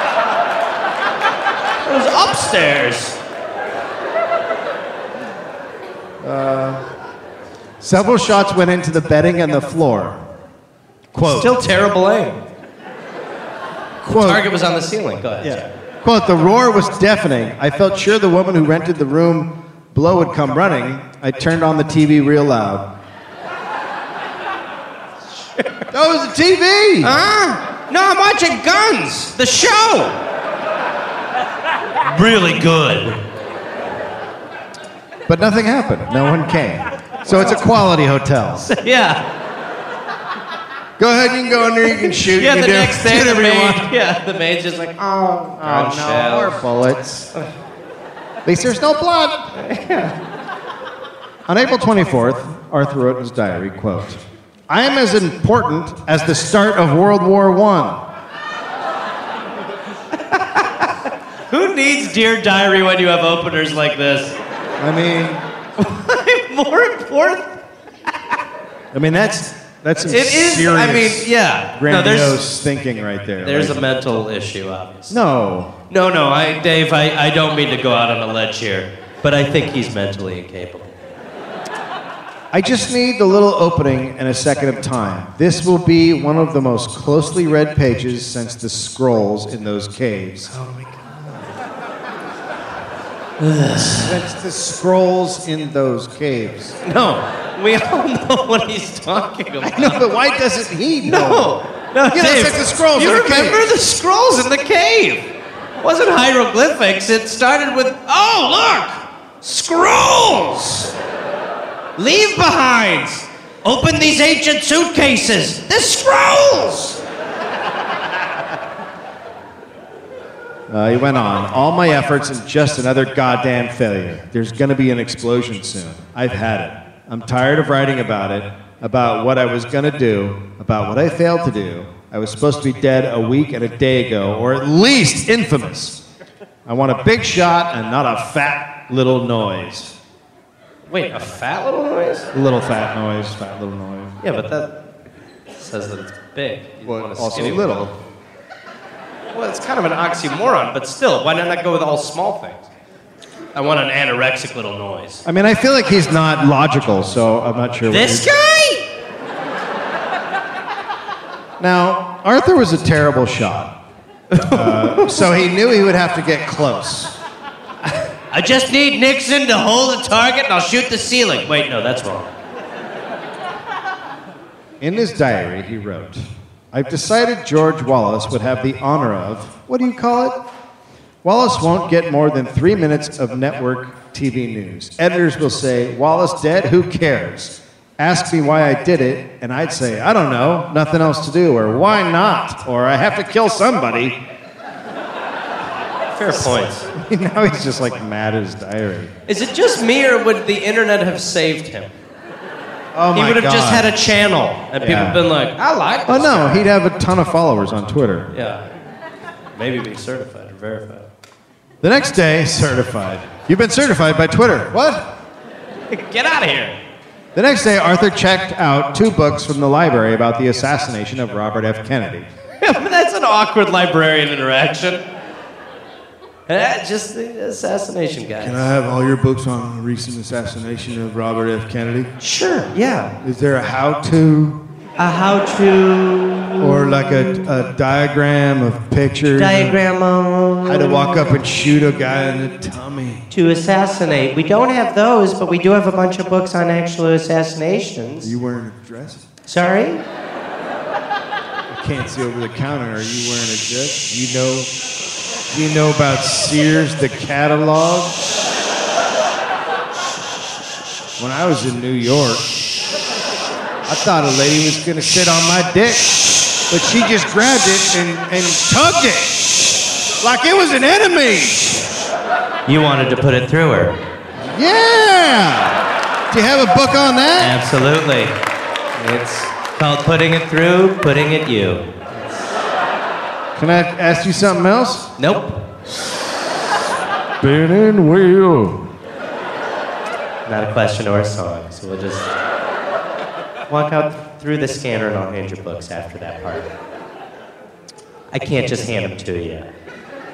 It was upstairs. Several shots went into the bedding and the floor. Quote. Still terrible aim. quote. Target was on the ceiling. Go ahead. sorry. Quote, the roar was deafening. I felt sure the woman who rented the room below would come running. I turned on the TV real loud. That was the TV! Huh? No, I'm watching Guns, the show. Really good. But nothing happened. No one came. So it's a quality hotel. Yeah. Go ahead, you can go in there, you can shoot. Yeah, you the can do- next day, do the whatever you want. maid, yeah, the maid's just like, oh, Oh, no, more bullets. At least there's no blood. On April 24th, Arthur wrote in his diary, quote, I am as important as the start of World War One. Who needs Dear Diary when you have openers like this? I mean, More important? I mean that's that's some It is, serious I mean, yeah. No, grandiose there's, thinking right there. there's right? a mental issue, obviously. no. No, no, I, Dave, I, I don't mean to go out on a ledge here, but I think he's mentally incapable. I just need the little opening and a second of time. This will be one of the most closely read pages since the scrolls in those caves. Oh my god. since the scrolls in those caves. No, we all know what he's talking about. No, but why doesn't he know? No, no, Yeah, that's Dave, like the scrolls You in the remember cave. the scrolls in the cave? It wasn't hieroglyphics. It started with oh look, scrolls. Leave behinds. Open these ancient suitcases. The scrolls. Uh, he went on. All my efforts and just another goddamn failure. There's going to be an explosion soon. I've had it. I'm tired of writing about it, about what I was going to do, about what I failed to do. I was supposed to be dead a week and a day ago, or at least infamous. I want a big shot and not a fat little noise. Wait, a fat little noise? Little fat noise, fat little noise. Yeah, but that says that it's big. You Well, want a also skinny one. little. Well, it's kind of an oxymoron, but still, why not go with all small things? I want an anorexic little noise. I mean, I feel like he's not logical, so I'm not sure. what he's- This guy? Now, Arthur was a terrible shot. Uh, so he knew he would have to get close. I just need Nixon to hold the target and I'll shoot the ceiling. Wait, no, that's wrong. In his diary, he wrote, I've decided George Wallace would have the honor of, what do you call it? Wallace won't get more than three minutes of network TV news. Editors will say, Wallace dead? Who cares? Ask me why I did it, and I'd say, I don't know, nothing else to do, or why not, or I have to kill somebody. Fair points. now he's just like mad at his diary. Is it just me or would the internet have saved him? Oh my he would have just God. had a channel and people Yeah. have been like, I like Oh this. no, he'd have a ton of followers on Twitter. Yeah. Maybe be certified or verified. The next day, certified. You've been certified by Twitter. What? Get out of here. The next day, Arthur checked out two books from the library about the assassination of Robert F. Kennedy. that's an awkward librarian interaction. Eh, just the assassination guy. have all your books on the recent assassination of Robert F. Kennedy? Sure, yeah. Is there a how-to A how to or like a, a diagram of pictures? diagram of- How to walk up and shoot a guy in the tummy? to assassinate. We don't have those, but we do have a bunch of books on actual assassinations. You wearing a dress? Sorry? I can't see over the counter. Are you wearing a dress? You know, you know about Sears the catalog. When I was in New York, I thought a lady was gonna sit on my dick, but she just grabbed it and, and tugged it like it was an enemy. You wanted to put it through her. Yeah, Do you have a book on that? Absolutely. It's called Putting It Through, Putting It You. Can I ask you something else? Nope. Spinning wheel. Not a question or a song. So we'll just walk out through the scanner and I'll hand your books after that part. I can't just hand them to you.